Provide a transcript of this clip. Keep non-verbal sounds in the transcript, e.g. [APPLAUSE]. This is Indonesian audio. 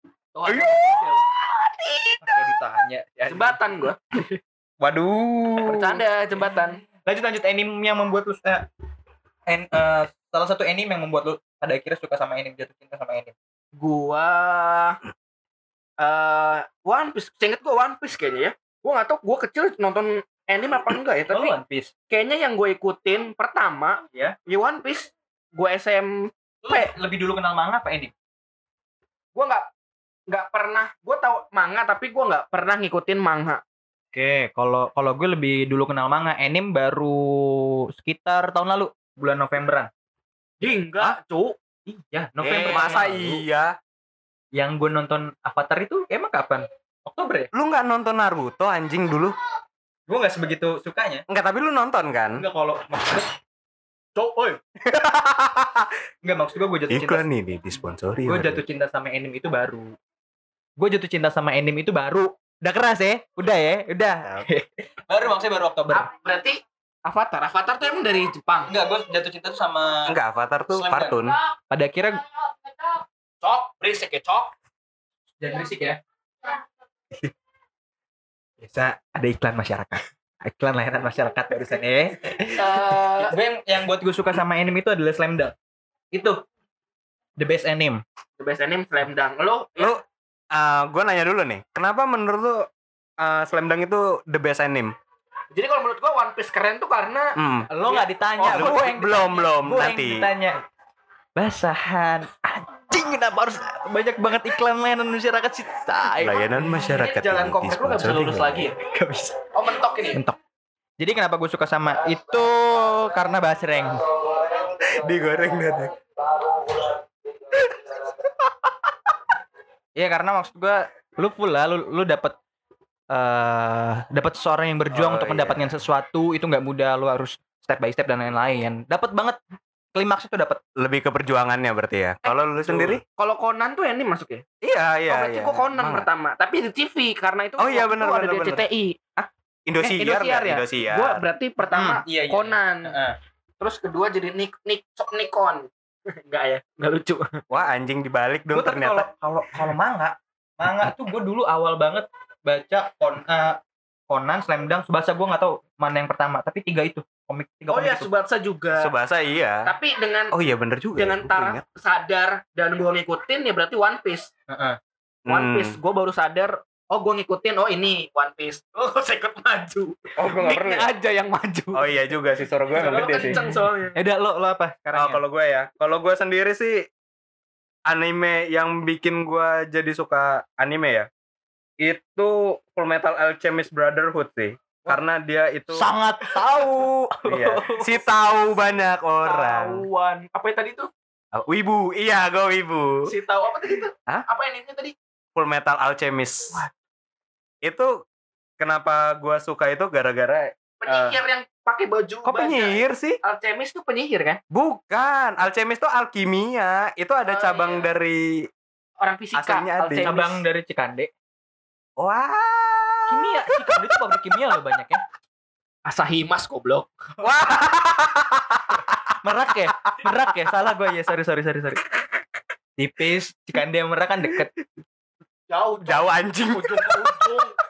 Tuhan Ayo. Pakai ditanya. Ya, jembatan gua [LAUGHS] Waduh. bercanda jembatan Lanjut lanjut anime yang membuat lu eh, en, eh, salah satu anime yang membuat lu pada akhirnya suka sama anime jatuh cinta sama anime. Gua eh One Piece seinget gua One Piece kayaknya ya gua nggak tahu gua kecil nonton anime apa enggak ya Oh, tapi One Piece. kayaknya yang gue ikutin pertama Ya. ya One Piece gue SM Lu lebih dulu kenal manga apa anime? gue nggak nggak pernah gue tahu manga tapi gue nggak pernah ngikutin manga Oke, kalau kalau gue lebih dulu kenal manga, anime baru sekitar tahun lalu, bulan Novemberan. enggak cu Iya, November. Eh, Masa iya? Yang gue nonton Avatar itu emang kapan? Oktober ya? Lu nggak nonton Naruto anjing dulu? Gue nggak sebegitu sukanya. Enggak, tapi lu nonton kan? Enggak kalau maksud cu oi [LAUGHS] enggak maksud gue gue jatuh cinta. Iklan nih di disponsori. Gue jatuh cinta sama anime itu baru. Gue jatuh cinta sama anime itu baru. Udah keras ya? Udah ya? Udah. [LAUGHS] baru maksudnya baru Oktober. Ah, berarti Avatar Avatar tuh emang dari Jepang Enggak, gue jatuh cinta tuh sama Enggak, Avatar tuh Slam kartun. pada akhirnya cok berisik ya cok jangan berisik ya. Biasa ada iklan masyarakat. Iklan layanan masyarakat barusan ya. Eh, gue yang, yang buat gue suka sama anime itu adalah Slam Dunk. Itu the best anime. the best anime Slam Dunk lo Lu eh gue nanya dulu nih, kenapa menurut lu eh, Slam Dunk itu the best anime? Jadi kalau menurut gue One Piece keren tuh karena Hmm. Lo nggak ditanya, Oh, gue yang belum, ditanya. belum, Gue yang nanti. ditanya. Basahan. anjing kenapa harus banyak banget iklan layanan masyarakat sih tai Layanan masyarakat. Ini jalan komplek lu gak bisa lulus oleh- lagi ya? Gak bisa Oh mentok ini. mentok jadi kenapa gue suka sama itu karena basreng Digoreng dadak. Iya karena maksud gue lu full lah lu lu dapat eh dapat seseorang yang berjuang Oh, untuk iya. mendapatkan sesuatu itu nggak mudah lu harus step by step dan lain-lain dapat banget klimaks itu dapat Lebih ke perjuangannya berarti ya. Kalau lu sendiri? Kalau Conan tuh ini masuk ya? Iya, iya, oh, iya. gua Conan Emang pertama, tapi di TV karena itu Oh, iya, benar, ada benar, di. CTI. Indosiar, Eh, Indosiar ya? Indosiar. Gua berarti pertama iya, Conan. Terus kedua jadi Nik Nik Nikon. [LAUGHS] Enggak ya? Enggak lucu. Wah, anjing dibalik dong Gue tapi kalau ternyata. kalau kalau manga, manga tuh gue dulu awal banget baca Kon, eh, Conan, Slam Dunk, Subasa gue nggak tahu mana yang pertama, tapi tiga itu komik tiga Oh komik ya itu. Subatsa juga. Subasa iya. Tapi dengan Oh iya bener juga. dengan Gua taraf sadar dan gua ngikutin ya berarti One Piece. Heeh. One Hmm. Piece gua baru sadar oh gua ngikutin oh ini One Piece. [LAUGHS] Oh saya ikut maju. Oh, gua nggak perlu. Ya? aja yang maju. Oh iya juga sih suara gue Kalau gede sih. kenceng soalnya. Ya udah lo lo apa sekarang? Oh, kalau gue ya, kalau gue sendiri sih anime yang bikin gue jadi suka anime ya, itu Full Metal Alchemist Brotherhood sih, karena dia itu sangat tahu. [LAUGHS] iya, si tahu banyak orang. Tahuan. Apa yang tadi tuh? Oh, Wibu, iya gue wibu. Si tahu apa tadi tuh? Hah? Apa yang ini tadi? Full Metal Alchemist. Itu kenapa gue suka itu gara-gara Penyihir yang pakai baju kok penyihir sih? Alchemist tuh penyihir kan? Bukan, alchemist itu alkimia. Itu ada Oh, cabang iya. dari Orang fisika. Aslinya. Cabang dari Cikande. Wah. Kimia, Cikande itu pabrik kimia loh banyak ya. Asahimas goblok. Wah. Merak ya? Merak ya? Salah gue ya. Sorry sorry sorry sorry. Tipis, Cikande yang Merak kan deket. Jauh, Jauh anjing. ujung ke ujung.